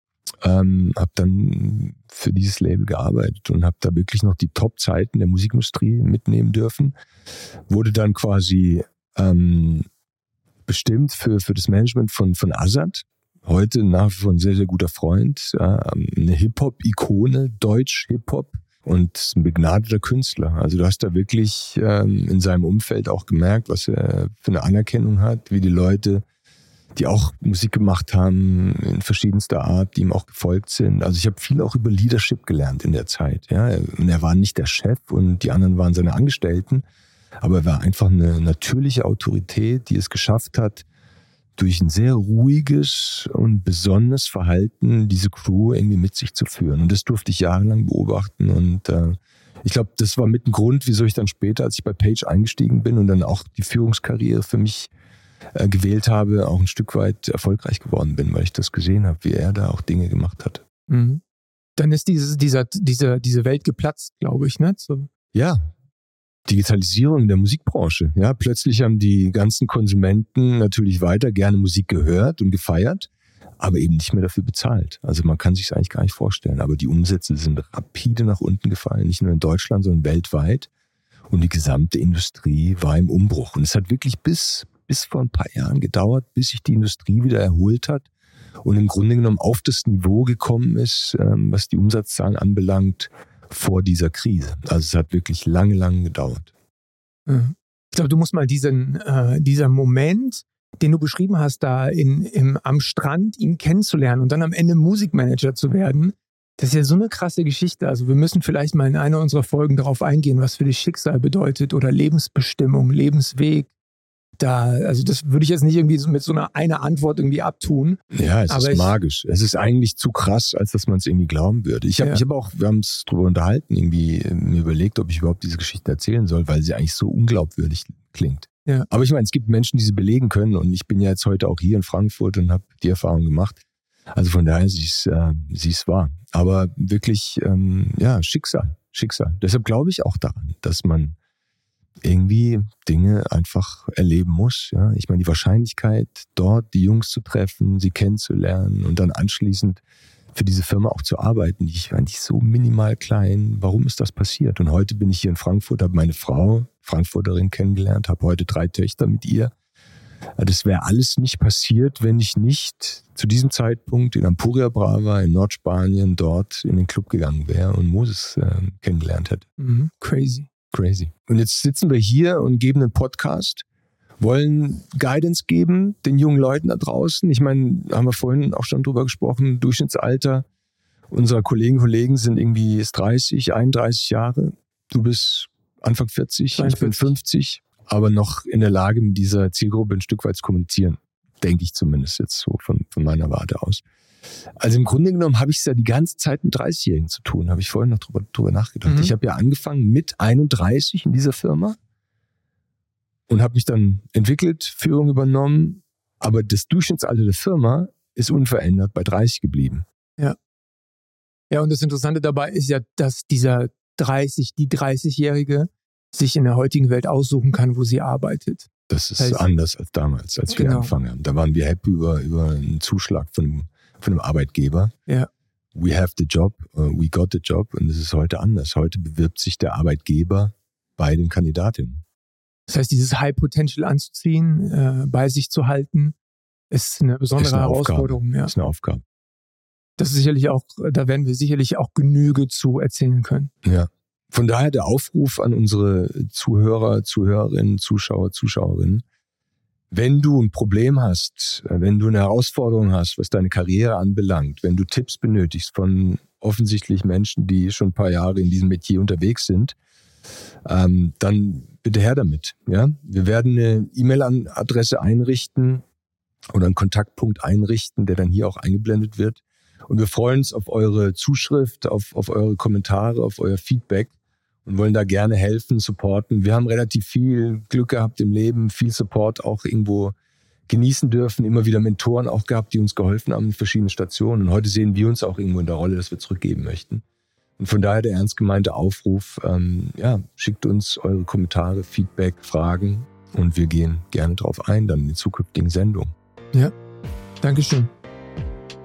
Ähm, habe dann für dieses Label gearbeitet und habe da wirklich noch die Top-Zeiten der Musikindustrie mitnehmen dürfen. Wurde dann quasi ähm, bestimmt für, für das Management von, von Azad, heute nach wie vor ein sehr, sehr guter Freund, ja, eine Hip-Hop-Ikone, Deutsch-Hip-Hop und ein begnadeter Künstler. Also du hast da wirklich ähm, in seinem Umfeld auch gemerkt, was er für eine Anerkennung hat, wie die Leute, die auch Musik gemacht haben in verschiedenster Art, die ihm auch gefolgt sind. Also ich habe viel auch über Leadership gelernt in der Zeit. Ja, und er war nicht der Chef und die anderen waren seine Angestellten, aber er war einfach eine natürliche Autorität, die es geschafft hat, durch ein sehr ruhiges und besonnenes Verhalten diese Crew irgendwie mit sich zu führen. Und das durfte ich jahrelang beobachten. Und äh, ich glaube, das war mit ein Grund, wieso ich dann später, als ich bei Page eingestiegen bin und dann auch die Führungskarriere für mich äh, gewählt habe, auch ein Stück weit erfolgreich geworden bin, weil ich das gesehen habe, wie er da auch Dinge gemacht hat. Mhm. Dann ist dieses, dieser, diese, diese Welt geplatzt, glaube ich, ne? So. Ja, Digitalisierung der Musikbranche. Ja, plötzlich haben die ganzen Konsumenten natürlich weiter gerne Musik gehört und gefeiert, aber eben nicht mehr dafür bezahlt. Also man kann sich es eigentlich gar nicht vorstellen. Aber die Umsätze sind rapide nach unten gefallen, nicht nur in Deutschland, sondern weltweit. Und die gesamte Industrie war im Umbruch. Und es hat wirklich bis, bis vor ein paar Jahren gedauert, bis sich die Industrie wieder erholt hat und im Grunde genommen auf das Niveau gekommen ist, ähm, was die Umsatzzahlen anbelangt, vor dieser Krise. Also es hat wirklich lange, lange gedauert. Ich glaube, du musst mal diesen, äh, dieser Moment, den du beschrieben hast, da in, im, am Strand ihn kennenzulernen und dann am Ende Musikmanager zu werden, das ist ja so eine krasse Geschichte. Also wir müssen vielleicht mal in einer unserer Folgen darauf eingehen, was für dich Schicksal bedeutet oder Lebensbestimmung, Lebensweg da, also das würde ich jetzt nicht irgendwie mit so einer eine Antwort irgendwie abtun. Ja, es aber ist magisch. Es ist eigentlich zu krass, als dass man es irgendwie glauben würde. Ich habe ja. ich hab auch, wir haben es drüber unterhalten, irgendwie äh, mir überlegt, ob ich überhaupt diese Geschichte erzählen soll, weil sie eigentlich so unglaubwürdig klingt. Ja. Aber ich meine, es gibt Menschen, die sie belegen können und ich bin ja jetzt heute auch hier in Frankfurt und habe die Erfahrung gemacht. Also von daher, sie ist, äh, sie ist wahr. Aber wirklich, ähm, ja, Schicksal, Schicksal. Deshalb glaube ich auch daran, dass man irgendwie Dinge einfach erleben muss. Ja? Ich meine, die Wahrscheinlichkeit, dort die Jungs zu treffen, sie kennenzulernen und dann anschließend für diese Firma auch zu arbeiten, die ist eigentlich so minimal klein. Warum ist das passiert? Und heute bin ich hier in Frankfurt, habe meine Frau, Frankfurterin, kennengelernt, habe heute drei Töchter mit ihr. Das wäre alles nicht passiert, wenn ich nicht zu diesem Zeitpunkt in Ampuria Brava in Nordspanien dort in den Club gegangen wäre und Moses äh, kennengelernt hätte. Mhm, crazy. Crazy. Und jetzt sitzen wir hier und geben einen Podcast, wollen Guidance geben den jungen Leuten da draußen. Ich meine, haben wir vorhin auch schon drüber gesprochen, Durchschnittsalter unserer Kollegen Kollegen sind irgendwie 30, 31 Jahre. Du bist Anfang 40, 43. ich bin 50, aber noch in der Lage, mit dieser Zielgruppe ein Stück weit zu kommunizieren. Denke ich zumindest jetzt so von, von meiner Warte aus. Also im Grunde genommen habe ich es ja die ganze Zeit mit 30-Jährigen zu tun, habe ich vorhin noch drüber, drüber nachgedacht. Mhm. Ich habe ja angefangen mit 31 in dieser Firma und habe mich dann entwickelt, Führung übernommen, aber das Durchschnittsalter der Firma ist unverändert bei 30 geblieben. Ja. Ja, und das Interessante dabei ist ja, dass dieser 30, die 30-Jährige sich in der heutigen Welt aussuchen kann, wo sie arbeitet. Das ist also, anders als damals, als wir genau. angefangen haben. Da waren wir happy über, über einen Zuschlag von von einem Arbeitgeber. Ja. We have the job, uh, we got the job und es ist heute anders. Heute bewirbt sich der Arbeitgeber bei den Kandidatinnen. Das heißt, dieses High Potential anzuziehen, äh, bei sich zu halten, ist eine besondere ist eine Herausforderung. Aufgabe. Ja. Ist eine Aufgabe. Das ist sicherlich auch, da werden wir sicherlich auch Genüge zu erzählen können. Ja. Von daher der Aufruf an unsere Zuhörer, Zuhörerinnen, Zuschauer, Zuschauerinnen, wenn du ein Problem hast, äh, wenn du eine Herausforderung hast, was deine Karriere anbelangt, wenn du Tipps benötigst von offensichtlich Menschen, die schon ein paar Jahre in diesem Metier unterwegs sind, ähm, dann bitte her damit. Ja? Wir werden eine E-Mail-Adresse einrichten oder einen Kontaktpunkt einrichten, der dann hier auch eingeblendet wird. Und wir freuen uns auf eure Zuschrift, auf, auf eure Kommentare, auf euer Feedback und wollen da gerne helfen, supporten. Wir haben relativ viel Glück gehabt im Leben, viel Support auch irgendwo genießen dürfen, immer wieder Mentoren auch gehabt, die uns geholfen haben in verschiedenen Stationen. Und heute sehen wir uns auch irgendwo in der Rolle, dass wir zurückgeben möchten. Und von daher der ernst gemeinte Aufruf, ähm, ja, schickt uns eure Kommentare, Feedback, Fragen und wir gehen gerne darauf ein, dann in den zukünftigen Sendungen. Ja, Dankeschön.